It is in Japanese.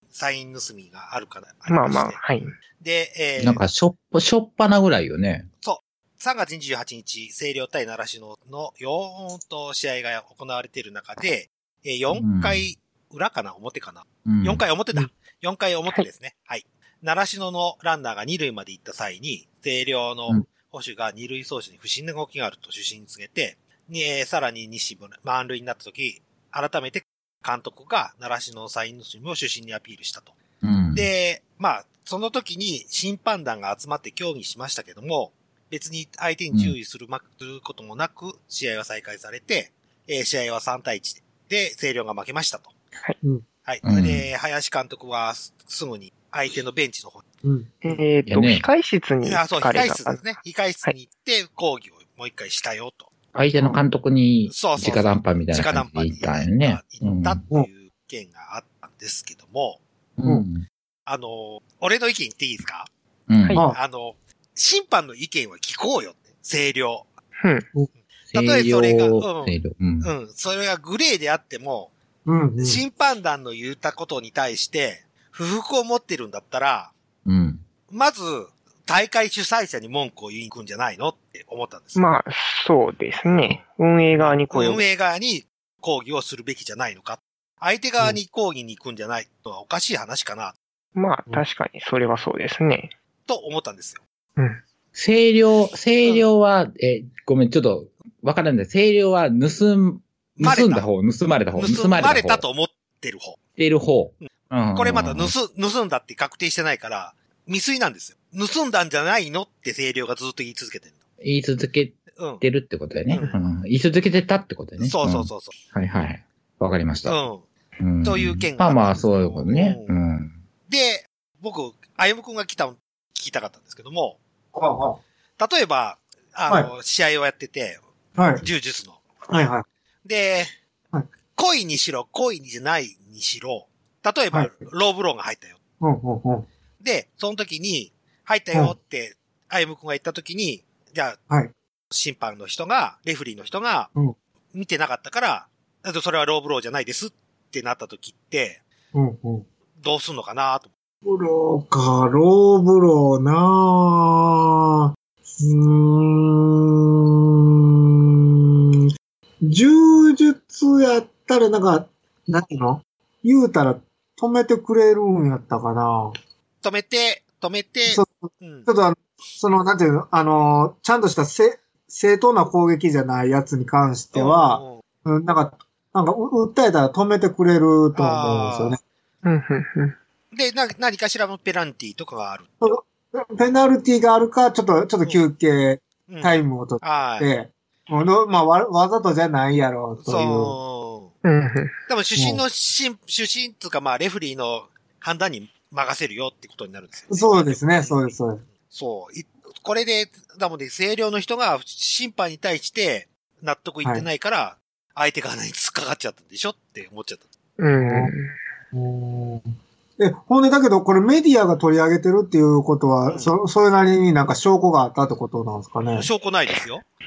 サイン盗みがあるかな。りまあしてまあ、はい。で、えー、なんかしょっぱ、しょっぱなぐらいよね。 3月28日、清涼対奈良市のの4と試合が行われている中で、えー4回裏かな表かなうん、 ?4 回表だ。4回表ですね。はい。奈良市のランナーが2塁まで行った際に、清涼の捕手が2塁走者に不審な動きがあると主審に告げて、にえーさらに西村、満塁になった時、改めて監督が奈良市のサインの盗みを主審にアピールしたと。うん、で、まあ、その時に審判団が集まって協議しましたけども、別に相手に注意する,、ま、することもなく、試合は再開されて、えー試合は3対1で、星稜が負けましたと。はいうん。はい。うんで、林監督はすすぐに相手のベンチの方に、うん。えっいやと、ね控室にあ、そう、行かれ控た室ですね。控室に行って、抗議をもう一回したよと。相手の監督に、そうそうそう直談判みたいな感じで行ったんよね。行ったっていう件があったんですけども、うん。うん。あの、俺の意見言っていいですかうんはいああの、審判の意見は聞こうよって、星稜。うん。たとえそれが声量うん声量うんうん。それがグレーであっても、うん。うん審判団の言ったことに対して、不服を持ってるんだったら、うん。まず、大会主催者に文句を言いに行くんじゃないのって思ったんです。まあ、そうですね。運営側にこういう運営側に抗議をするべきじゃないのか。相手側に抗議に行くんじゃないのはおかしい話かな、まあ、確かにそれはそうですね。と思ったんですよ。声量、声量は、え、ごめん、ちょっと、わからない。声量は、盗ん、まれた盗んだ方、盗まれた方、盗盗ままれれたたと方。思ってる方。てる方。うんこれまだ盗、盗んだって確定してないから、未遂なんですよ。盗んだんじゃないのって声量がずっと言い続けてる言い続けの。うん。てるってことだよね。ううん言い続けてたってことだよね。そうそうそうそうん。はいはい。わかりましう。た。うん。うんという件まがああったんですけどまあ、そういうことね。ううんん。で、僕、あゆむくんが来た、聞きたかったんですけども、ああ例えば、あの、試合をやってて、はい。柔術の。はいはい。で、はい恋にしろ、恋にじゃないにしろ、例えば、はいローブローが入ったよ。うんうんうん。で、その時に、入ったよって、あゆむくんが言った時に、じゃあ、はい審判の人が、レフェリーの人がうん、見てなかったから、だってそれはローブローじゃないですってなった時って、うんうん。どうすんのかなと。ブローか、ローブローなぁ。うーん。柔術やったらなんか、何ていうの言うたら止めてくれるんやったかな止めて、止めて、そううんちょっとあの、その、なんていうのあの、ちゃんとしたせ正当な攻撃じゃないやつに関しては、うんうん、なんか、なんか、う訴えたら止めてくれると思うんですよね。うん、うん、うん。で、な、何かしらのペナルティとかがある。ペナルティがあるか、ちょっと、ちょっと休憩うんタイムを取っはい。て、うんのまあわ、わざとじゃないやろうという。そうんうんう。でも主審のしん、主審つうかまあ、レフェリーの判断に任せるよってことになるんですよ、そうですね、そうです、そうです。そう。いこれで、だもんね、清涼の人が審判に対して納得いってないから、相手側に突っかかっちゃったんでしょって思っちゃった。うん。うんえ、ほんで、だけど、これメディアが取り上げてるっていうことは、うんそ、それなりになんか証拠があったってことなんですかね。証拠ないですよ。